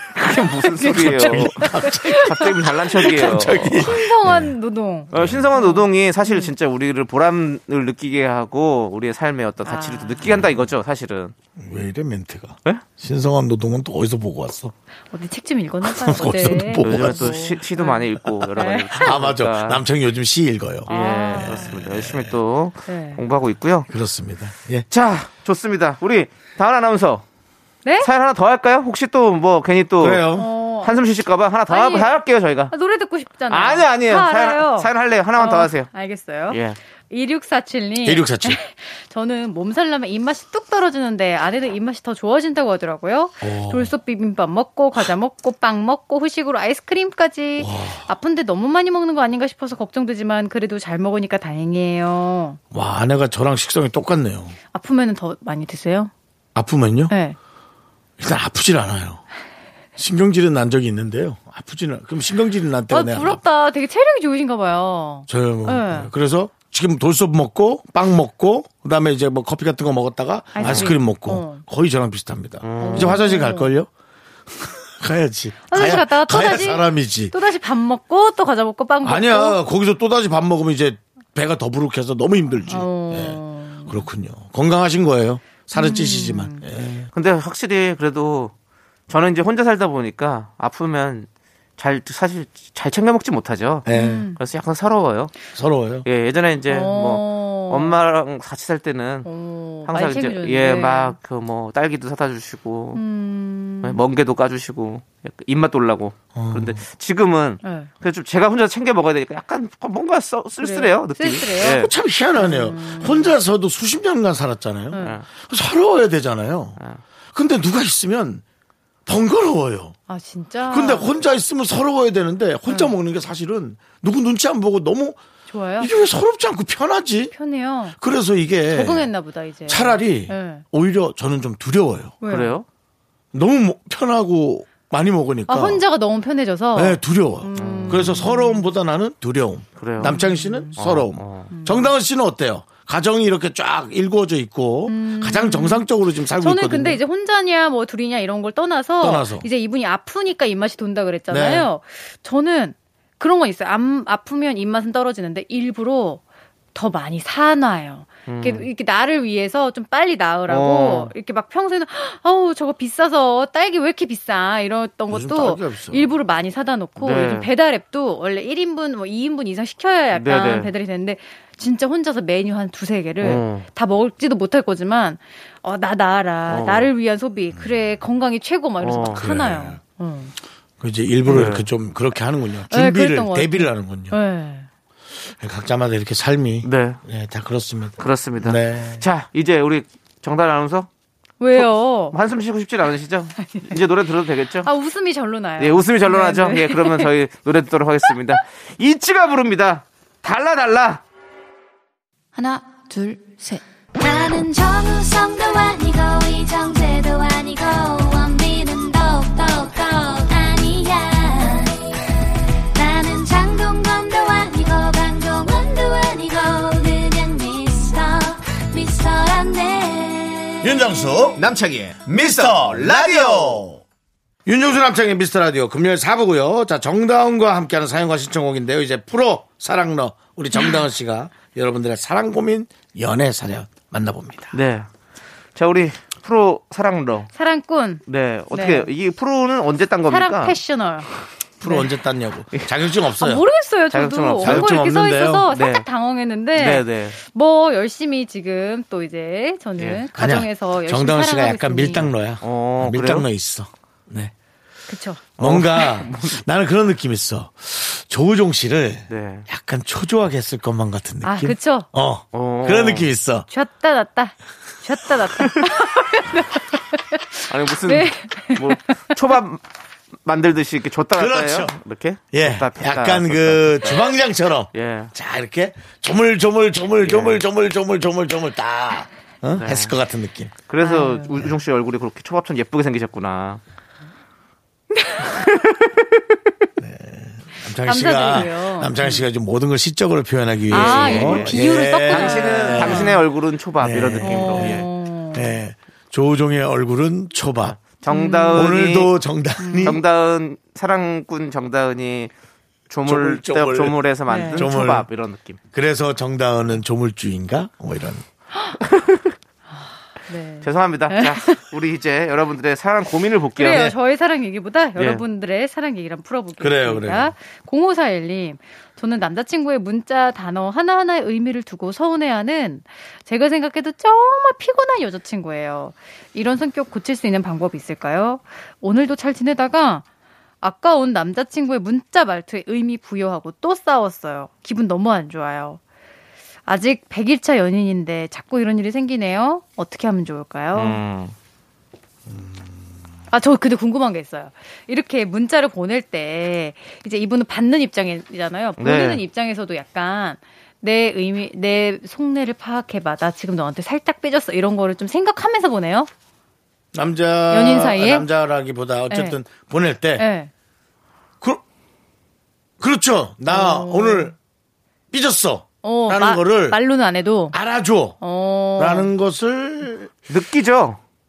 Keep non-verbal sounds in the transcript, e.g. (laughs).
그게 무슨 소리예요? 갑자기 잘난 척이에요. 신성한 노동. 어, 신성한 노동이 사실 진짜 우리를 보람을 느끼게 하고 우리의 삶의 어떤 가치를 또 아. 느끼게 한다 이거죠, 사실은. 왜 이래 멘트가? 네? 신성한 노동은 또 어디서 보고 왔어? 어디 책 (laughs) 좀 읽어놨어요. 거기서 어제. 뭐. 요즘에 뭐가 또 시, 시도 많이 읽고 여러 가지. 네. 아 맞아. 그러니까. 남창이 요즘 시 읽어요. 예, 그렇습니다. 열심히 또 아. 네. 공부하고 있고요. 그렇습니다. 예. 자, 좋습니다. 우리 다은 아나운서 네? 사연 하나 더 할까요? 혹시 또 뭐 괜히 또 그래요. 어. 한숨 쉬실까봐 하나 더 아니. 하고 다 할게요 저희가. 아, 노래 듣고 싶잖아요. 아니 아니에요. 다 알아요. 사연, 사연 할래요. 하나만 더 어, 하세요. 알겠어요. 예. 2647님. 1647. (laughs) 저는 몸살나면 입맛이 뚝 떨어지는데 아내는 입맛이 더 좋아진다고 하더라고요. 돌솥 비빔밥 먹고 과자 먹고 빵 먹고 후식으로 아이스크림까지 아픈데 너무 많이 먹는 거 아닌가 싶어서 걱정되지만 그래도 잘 먹으니까 다행이에요. 와 아내가 저랑 식성이 똑같네요. 아프면 더 많이 드세요? 아프면요? 네. 일단 아프질 않아요. 신경질은 난 적이 있는데요. 아프지는 않- 그럼 신경질이 난 때가 아, 내가 부럽다. 되게 체력이 좋으신가 봐요. 저요. 뭐. 네. 그래서 지금 돌솥 먹고 빵 먹고 그다음에 이제 뭐 커피 같은 거 먹었다가 아이스크림. 아이스크림, 먹고 어. 거의 저랑 비슷합니다. 이제 화장실 갈 걸요? (laughs) 가야지. 화장실 가야- 갔다가 또 가야 다시 사람이지. 또 다시 밥 먹고 또 과자 먹고 빵 먹고. 아니야. 거기서 또 다시 밥 먹으면 이제 배가 더부룩해서 너무 힘들지. 어. 예. 그렇군요. 건강하신 거예요. 음. 살은 찌시지만. 예. 근데 확실히 그래도 저는 이제 혼자 살다 보니까 아프면 잘 사실 잘 챙겨 먹지 못하죠. 예. 음. 그래서 약간 서러워요. 서러워요. 예, 예전에 이제 어. 뭐 엄마랑 같이 살 때는 어, 항상 많이 이제 챙겨줬는데. 예 막 그 뭐 딸기도 사다 주시고 음. 예, 멍게도 까주시고 약간 입맛 돌라고 그런데 지금은 네. 그래서 좀 제가 혼자 챙겨 먹어야 되니까 약간 뭔가 써, 쓸쓸해요 느낌. 쓸쓸해요? 예. 어, 참 희한하네요. 음. 혼자서도 수십 년간 살았잖아요. 예. 네. 서러워야 되잖아요. 근데 누가 있으면 번거로워요. 아 음. 진짜. 근데 혼자 있으면 서러워야 되는데 혼자 먹는 게 사실은 누구 눈치 안 보고 너무 좋아요. 이게 왜 서럽지 않고 편하지? 편해요. 그래서 예. 이게 적응했나 보다 이제. 차라리 네. 오히려 저는 좀 두려워요. 왜요? 그래요? 너무 뭐- 편하고 많이 먹으니까. 아 그러니까. 혼자가 음. 너무 편해져서. 네, 두려워. 그래서 서러움보다 나는 두려움. 그래요. 음. 어, 남창희 씨는 서러움. 음. 정다은 씨는 어때요? 가정이 이렇게 쫙 일구어져 있고 가장 정상적으로 지금 살고 음. 저는 있거든요. 근데 이제 혼자냐 뭐 둘이냐 이런 걸 떠나서, 떠나서. 네. 이제 이분이 아프니까 입맛이 돈다 그랬잖아요. 저는 그런 건 있어요. 암, 아프면 입맛은 떨어지는데 일부러 더 많이 사놔요. 이렇게, 음. 이렇게 나를 위해서 좀 빨리 나으라고 어. 이렇게 막 평소에는 아우 저거 비싸서 딸기 왜 이렇게 비싸 이랬던 요즘 것도 딸기가 비싸. 일부러 많이 사다 놓고 네. 요즘 배달 앱도 원래 1인분 뭐 2인분 이상 시켜야 약간 네, 네. 배달이 되는데 진짜 혼자서 메뉴 한 두세 개를 어. 다 먹지도 못할 거지만 어, 나 나아라 어. 음. 나를 위한 소비 그래 건강이 최고 막 이러면서 어. 막 그래. 하나요. 어. 그 이제 일부러 네. 이렇게 좀 그렇게 하는군요. 네, 준비를 그랬던 것 같아요. 대비를 하는군요. 네. 각자마다 이렇게 삶이 네, 네 다 그렇습니다. 그렇습니다. 네. 자 이제 우리 정단 아나운서 왜요? 한숨 쉬고 싶진 않으시죠? 이제 노래 들어도 되겠죠? 아 웃음이 절로 나요. 예, 웃음이 절로 나죠? 네, 네. 예, 그러면 저희 노래 듣도록 하겠습니다. 이치가 부릅니다. 달라 달라. 하나, 둘, 셋. 나는 정우성도 아니고 이정재도 아니고 원빈은 더욱더 아니야 나는 장동건도 아니고 강동원도 아니고 그냥 미스터 미스터란데 윤정수 남창희 미스터 라디오 윤정수 남창희 미스터 라디오 금요일 4부고요. 자 정다은과 함께하는 사연과 신청곡인데요. 이제 프로 사랑러 우리 정다은 씨가 여러분들의 사랑 고민 연애 사연 만나봅니다. 네. 자 우리 프로 사랑러. 사랑꾼, 네 어떻게 이 프로는 언제 딴 겁니까? 사랑 패셔널. 프로 언제 땄냐고 자격증 네. 아, 없어요. 모르겠어요. 자격증 저도 없어요. 얼굴 이렇게 써 자격증 있어서 없는데요. 살짝 네. 당황했는데 네, 네. 뭐 열심히 지금 또 이제 저는 예. 가정에서 열심히 정다은 씨가 사랑하고 약간 있으니. 밀당러야. 어, 밀당러 그래요? 있어. 네. 그쵸. (laughs) 뭔가 나는 그런 느낌 있어. 조우종 씨를 네. 약간 초조하게 했을 것만 같은 느낌. 아 그쵸. 어. 어. 그런 느낌 있어. 쥐었다 놨다. 쥐었다 (laughs) 놨다. 아니 무슨 네. 뭐 초밥 만들듯이 이렇게 줬다 갔다 그렇죠. 해요? 이렇게? 예. 줬다 폈다, 약간 줬다 그 폈다. 주방장처럼. 예. 자, 이렇게 조물조물 조물 조물 조물 조물 조물 조물 다 어? 네. 했을 것 같은 느낌. 그래서 아. 우종 씨 얼굴이 그렇게 초밥처럼 예쁘게 생기셨구나. 남창희 씨가 감사드리고요. 남창희 씨가 지금 모든 걸 시적으로 표현하기 위해서 아, 이렇게 비유를 썼구나. 당신은 네. 당신의 얼굴은 초밥 이런 네. 어. 느낌으로. 예. 예. 조우종의 얼굴은 초밥. 정다은이 오늘도 정단이 음. 정다은 사랑꾼 정다은이 조물 조물조물. 조물, 에서 만든 조물. 초밥 이런 느낌. 그래서 정다은은 조물주인가? 뭐 이런. 네. 죄송합니다. 자, 우리 이제 여러분들의 사랑 고민을 볼게요. 그래요. 네. 저의 사랑 얘기보다 예. 여러분들의 사랑 얘기를 한번 풀어볼게요. 그래요, 그래요. 0541님. 저는 남자친구의 문자 단어 하나하나의 의미를 두고 서운해하는 제가 생각해도 정말 피곤한 여자친구예요. 이런 성격 고칠 수 있는 방법이 있을까요? 오늘도 잘 지내다가 아까 온 남자친구의 문자 말투에 의미 부여하고 또 싸웠어요. 기분 너무 안 좋아요. 아직 100일차 연인인데 자꾸 이런 일이 생기네요. 어떻게 하면 좋을까요? 음. 음, 아, 저 근데 궁금한 게 있어요. 이렇게 문자를 보낼 때, 이제 이분은 받는 입장이잖아요. 보내는 네. 입장에서도 약간 내 의미, 내 속내를 파악해봐. 나 지금 너한테 살짝 삐졌어. 이런 거를 좀 생각하면서 보내요? 남자 연인 사이에? 남자라기보다 어쨌든 보낼 때 예. 그, 그렇죠. 나 오늘 삐졌어. 어, 라는 마- 거를 말로는 안 해도 알아줘. 어, 라는 것을 느끼죠?